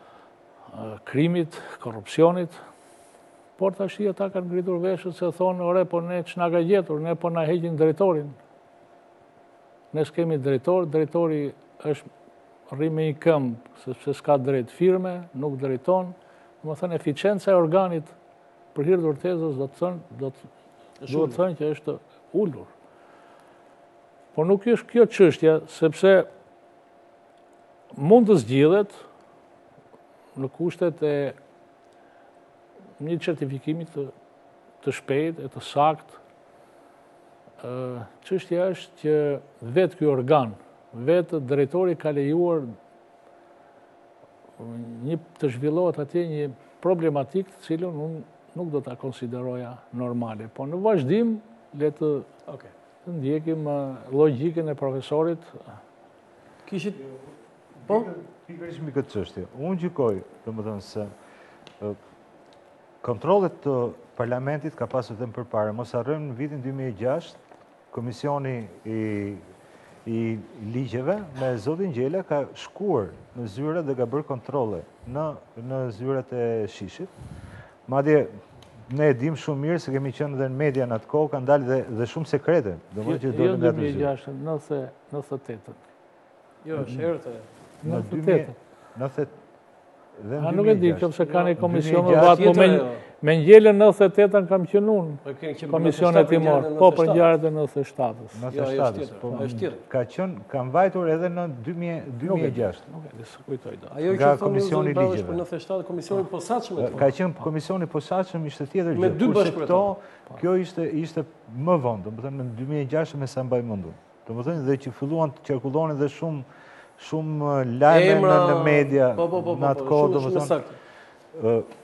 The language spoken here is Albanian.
krimit, korrupsionit, por tashti ata kanë ngritur veshët se thonë, ore, po ne ç'na ka gjetur, ne po na heqin drejtorin, Ne s'kemi drejtor, drejtori është rri me një këmbë, sepse s'ka të drejtë firme, nuk drejton, domethënë, eficienca e organit për hir të së vërtetës, duhet thënë, duhet thënë që është ulur. Por nuk është kjo çështja, sepse mund të zgjidhet në kushtet e një certifikimit të shpejtë e të saktë, Çështja është që vetë ky organ, vetë drejtori ka lejuar një të zhvillohet atje një problematikë të cilën unë nuk do ta konsideroja normale. Po në vazhdim, le të ndjekim logikën e profesorit. Kishit... Po? Pikërisht mbi këtë çështje. Unë gjykoj, domethënë se, Kontrolle të Parlamentit ka pasur dhe më përpara. Mos harrojmë në vitin dy mijë e gjashtë, Komisioni i i ligjeve me zotin Ngjela ka shkuar në zyra dhe ka bërë kontrolle në, në zyrat e SHISH-it. Madje ne e dimë shumë mirë se kemi qenë dhe në media në atë kohë, kanë dalë dhe, dhe shumë sekrete. Do më që jo, dolën jo nga ato zyra. Jo 2006, 98. Jo, është herë të e. Në 2000, në se... A nuk e di, që përse ka një komision, po me Ngjelën në 98-ën kam qenë unë, komision hetimor, po për ngjarjet e 97-ës. 97-ës, po ka qenë, kam vajtur edhe në 2006. Nuk e di, s'e kujtoj dot. Ajo që të në zënë bërë është për 97-ën, komision i posaçëm e të Ka qenë komision i posaçëm, ishte tjetër gjë. Me dy bashkëkryetarë. Kjo ishte më vonë, domethënë në 2006 me sa mbaj mend unë. Domethënë dhe që filluan të qarkullonin dhe shumë shumë lajme në, në media po, po, po, në atë kohë, domethënë.